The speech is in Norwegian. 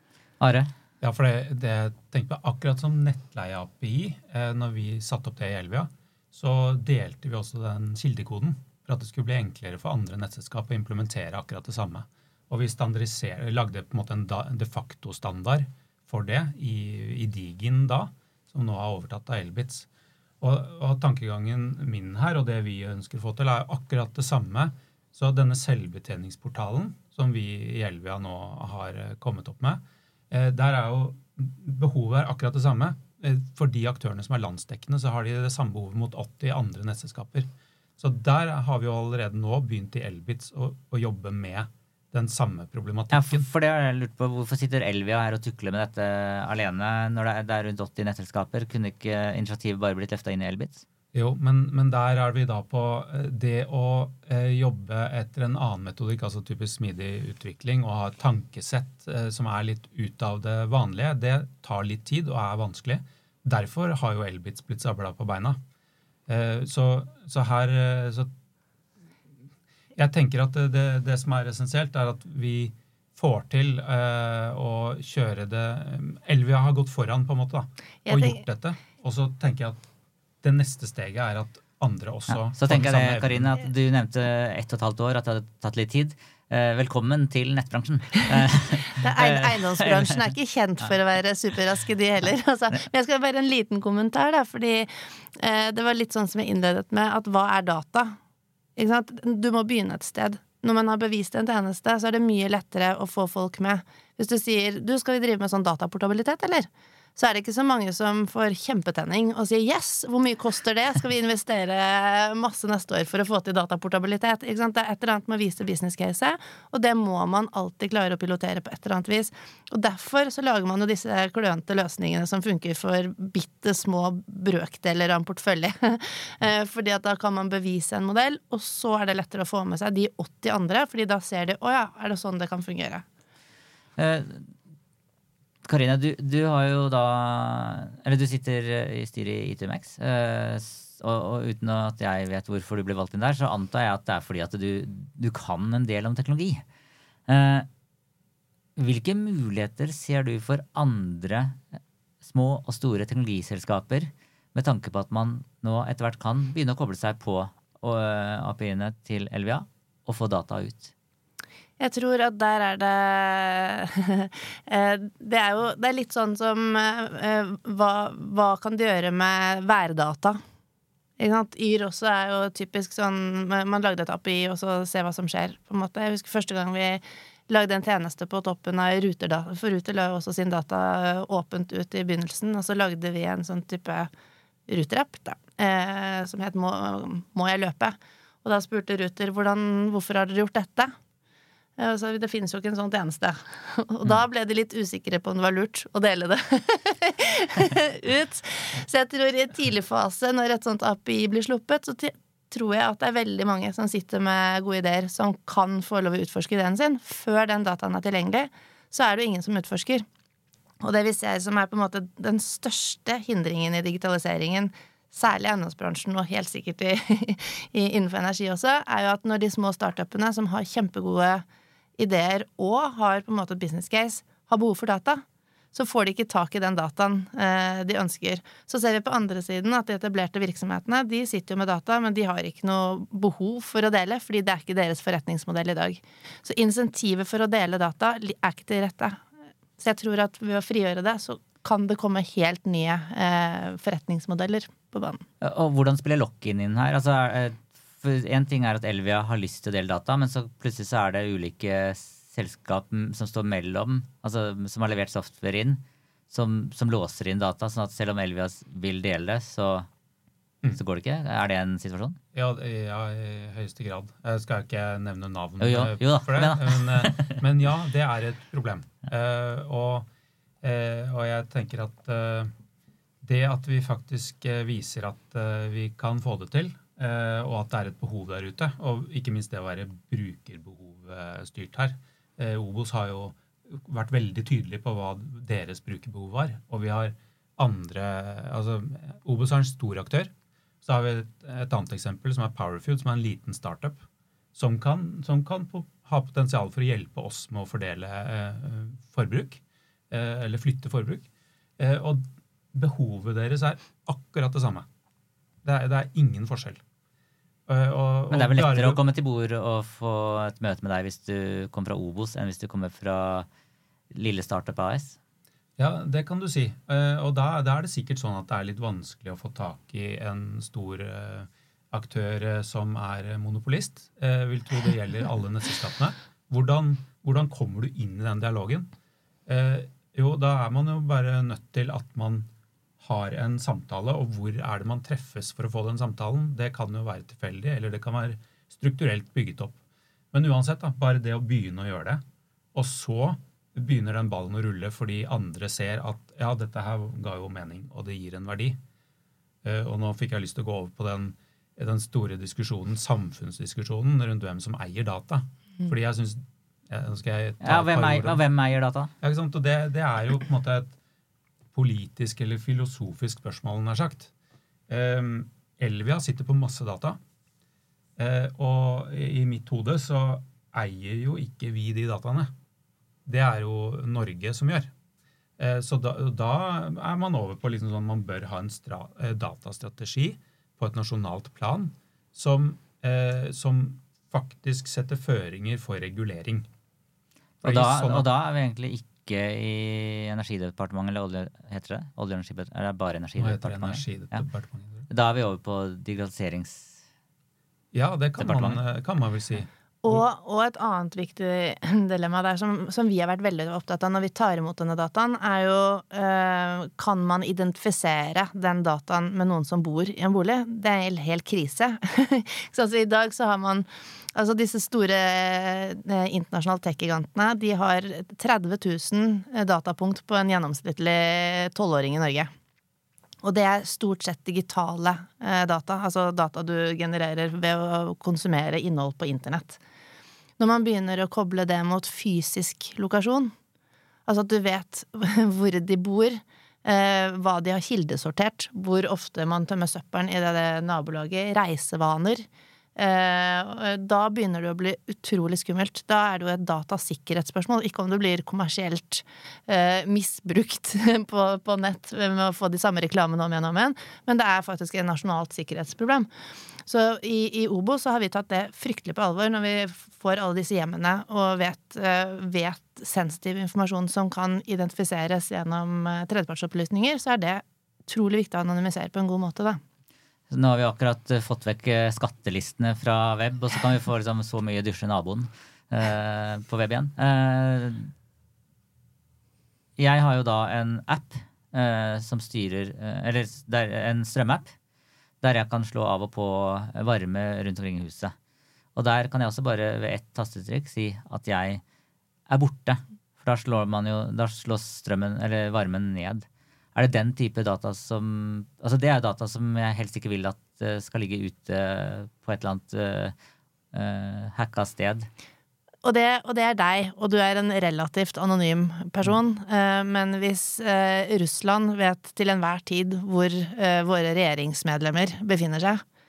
Are? Ja, for det, det jeg tenker på akkurat som nettleie-API, eh, når vi satte opp det i Elvia, så delte vi også den kildekoden for at det skulle bli enklere for andre nettselskap å implementere akkurat det samme. Og vi lagde på en måte en en de facto-standard for det i, i Digin da, som nå har overtatt av Elbitz. Og, og tankegangen min her, og det vi ønsker å få til, er akkurat det samme. Så denne selvbetjeningsportalen som vi i Elvia nå har eh, kommet opp med, eh, der er jo behovet er akkurat det samme. Eh, For de aktørene som er landsdekkende, så har de det samme behovet mot 80 andre nettselskaper. Så der har vi jo allerede nå begynt i Elbitz å, å jobbe med den samme problematikken. Ja, for, for det har jeg lurt på. Hvorfor sitter Elvia her og tukler med dette alene når det er, det er rundt 80 nettselskaper? Kunne ikke initiativet bare blitt løfta inn i Elbitz? Jo, men, men der er vi da på eh, det å eh, jobbe etter en annen metodikk, altså typisk smidig utvikling, og ha et tankesett eh, som er litt ut av det vanlige, det tar litt tid og er vanskelig. Derfor har jo Elbitz blitt sabla på beina. Eh, så, så her eh, så Jeg tenker at det, det, det som er essensielt, er at vi får til eh, å kjøre det Elvia har gått foran, på en måte, da, og tenker... gjort dette. Og så tenker jeg at det neste steget er at andre også Ja. Så tenker jeg det, Karine, at du nevnte ett og et halvt år, at det hadde tatt litt tid. Eh, velkommen til nettbransjen. Eh, er, eiendomsbransjen er ikke kjent for å være superraske, de heller. Altså, men jeg skal bare en liten kommentar, da, fordi eh, det var litt sånn som jeg innledet med, at hva er data? Ikke sant? Du må begynne et sted. Når man har bevist en tjeneste, så er det mye lettere å få folk med. Hvis du sier du skal vi drive med sånn dataportabilitet, eller? Så er det ikke så mange som får kjempetenning og sier yes, hvor mye koster det? Skal vi investere masse neste år for å få til dataportabilitet? Det er et eller annet med å vise business case, og det må man alltid klare å pilotere på et eller annet vis. Og derfor så lager man jo disse klønete løsningene som funker for bitte små brøkdeler av en portefølje. Eh, fordi at da kan man bevise en modell, og så er det lettere å få med seg de 80 andre, fordi da ser de å ja, er det sånn det kan fungere. Eh, Karine, du, du har jo da Eller du sitter i styret i ITMX. eh, og, og uten at jeg vet hvorfor du ble valgt inn der, så antar jeg at det er fordi at du, du kan en del om teknologi. Eh, hvilke muligheter ser du for andre eh, små og store teknologiselskaper med tanke på at man nå etter hvert kan begynne å koble seg på eh, API-ene til Elvia og få data ut? Jeg tror at der er det eh, Det er jo det er litt sånn som eh, hva, hva kan du gjøre med værdata? Yr også er jo typisk sånn Man lagde et API, og så se hva som skjer. på en måte. Jeg husker første gang vi lagde en tjeneste på toppen av Ruter. For Ruter la jo også sin data eh, åpent ut i begynnelsen, og så lagde vi en sånn type Ruter-app, eh, som het må, må, jeg løpe?' Og da spurte Ruter hvordan, hvorfor har dere gjort dette? Eh, så det finnes jo ikke en sånn tjeneste. Og da ble de litt usikre på om det var lurt å dele det ut. Så jeg tror i en tidlig fase, når et sånt API blir sluppet, så tror jeg at det er veldig mange som sitter med gode ideer, som kan få lov å utforske ideen sin. Før den dataen er tilgjengelig, så er det jo ingen som utforsker. Og det vi ser som er på en måte den største hindringen i digitaliseringen, særlig i eiendomsbransjen og helt sikkert i, i, innenfor energi også, er jo at når de små startupene som har kjempegode ideer og har på en måte business case, har behov for data, så får de ikke tak i den dataen eh, de ønsker. Så ser vi på andre siden at de etablerte virksomhetene de sitter jo med data, men de har ikke noe behov for å dele, fordi det er ikke deres forretningsmodell i dag. Så insentivet for å dele data er ikke til rette. Så jeg tror at ved å frigjøre det, så kan det komme helt nye eh, forretningsmodeller på banen. Og hvordan spiller lock-in inn her? Altså, en ting er at Elvia har lyst til å dele data, men så plutselig så er det ulike selskap som står mellom, altså som har levert software inn, som, som låser inn data, sånn at selv om Elvia vil dele det, så, mm. så går det ikke? Er det en situasjon? Ja, ja, i høyeste grad. Jeg skal ikke nevne navn jo, jo, jo da, for det, men, eh, men, ja, det er et problem. Uh, og, uh, og, jeg tenker at uh, det at vi faktisk viser at vi kan få det til, og at det er et behov der ute, og ikke minst det å være brukerbehovstyrt her, Eh, Obos har jo vært veldig tydelig på hva deres brukerbehov var. Og vi har andre altså Obos er en stor aktør. Så har vi et, et annet eksempel, som er Powerfood, som er en liten startup. Som kan, som kan på, ha potensial for å hjelpe oss med å fordele eh, forbruk. Eh, eller flytte forbruk. Eh, og behovet deres er akkurat det samme. Det er, det er ingen forskjell. Eh, og, Men det er vel lettere å komme til bord og få et møte med deg hvis du kommer fra Obos, enn hvis du kommer fra lille Startup AS? Ja, det kan du si. Eh, og da, da, er det sikkert sånn at det er litt vanskelig å få tak i en stor eh, aktør som er monopolist. Jeg vil tro det gjelder alle nettselskapene. Hvordan, hvordan kommer du inn i den dialogen? Jo, da er man jo bare nødt til at man har en samtale, og hvor er det man treffes for å få den samtalen? Det kan jo være tilfeldig, eller det kan være strukturelt bygget opp. Men uansett, da, bare det å begynne å gjøre det, og så begynner den ballen å rulle fordi andre ser at ja, dette her ga jo mening, og det gir en verdi. Eh, og nå fikk jeg lyst til å gå over på den, den store diskusjonen, samfunnsdiskusjonen rundt hvem som eier data. Mm. Fordi jeg syns ja, hvem, eier, hvem eier data? Ja, og det, det, er jo på en måte et politisk eller filosofisk spørsmål, nær sagt. Um, Elvia sitter på masse data. Uh, og i mitt hode så eier jo ikke vi de dataene. Det er jo Norge som gjør. Uh, så da, da, er man over på liksom sånn man bør ha en stra, uh, datastrategi på et nasjonalt plan som, som faktisk setter føringer for regulering. Og da, sånn og da, er vi egentlig ikke ikke i Energidepartementet, eller olje, heter det? Olje- og energidepartementet? Eller bare Energidepartementet? energidepartementet. Ja. Da er vi over på digitaliserings... Ja, det kan man, kan man vel si. Og, og, et annet viktig dilemma der som, som, vi har vært veldig opptatt av når vi tar imot denne dataen, er jo øh, Kan man identifisere den dataen med noen som bor i en bolig? Det er en hel krise. så altså, I dag så har man Altså disse store eh, internasjonale tech-gigantene de har 30 000 datapunkt på en gjennomsnittlig tolvåring i Norge. Og det er stort sett digitale eh, data, altså data du genererer ved å konsumere innhold på internett. Når man begynner å koble det mot fysisk lokasjon, altså at du vet hvor de bor, eh, hva de har kildesortert, hvor ofte man tømmer søppelen i det, nabolaget, reisevaner, Eh, da begynner det å bli utrolig skummelt. Da er det jo et datasikkerhetsspørsmål, ikke om du blir kommersielt eh, misbrukt på, på, nett med å få de samme reklamene om igjen og om igjen, men det er faktisk et nasjonalt sikkerhetsproblem. Så i, i Obo så har vi tatt det fryktelig på alvor når vi får alle disse hjemmene og vet, eh, vet sensitiv informasjon som kan identifiseres gjennom tredjepartsopplysninger, så er det utrolig viktig å anonymisere på en god måte, da. Så nå har vi akkurat eh, fått vekk eh, skattelistene fra web, og så kan vi få liksom, så mye dusje naboen. eh, på web igjen. Eh, jeg har jo da en app eh, som styrer eh, Eller er en strømapp der jeg kan slå av og på varme rundt omkring i huset. Og der kan jeg også bare ved ett tastetrykk si at jeg er borte. For da slår jo Da slår strømmen, eller varmen, ned. Er det den type data som Altså det er data som jeg helst ikke vil at uh, skal ligge ute på et eller annet uh, hacka sted. Og det, og det, er deg, og du er en relativt anonym person. Men hvis Russland vet til enhver tid hvor våre regjeringsmedlemmer befinner seg,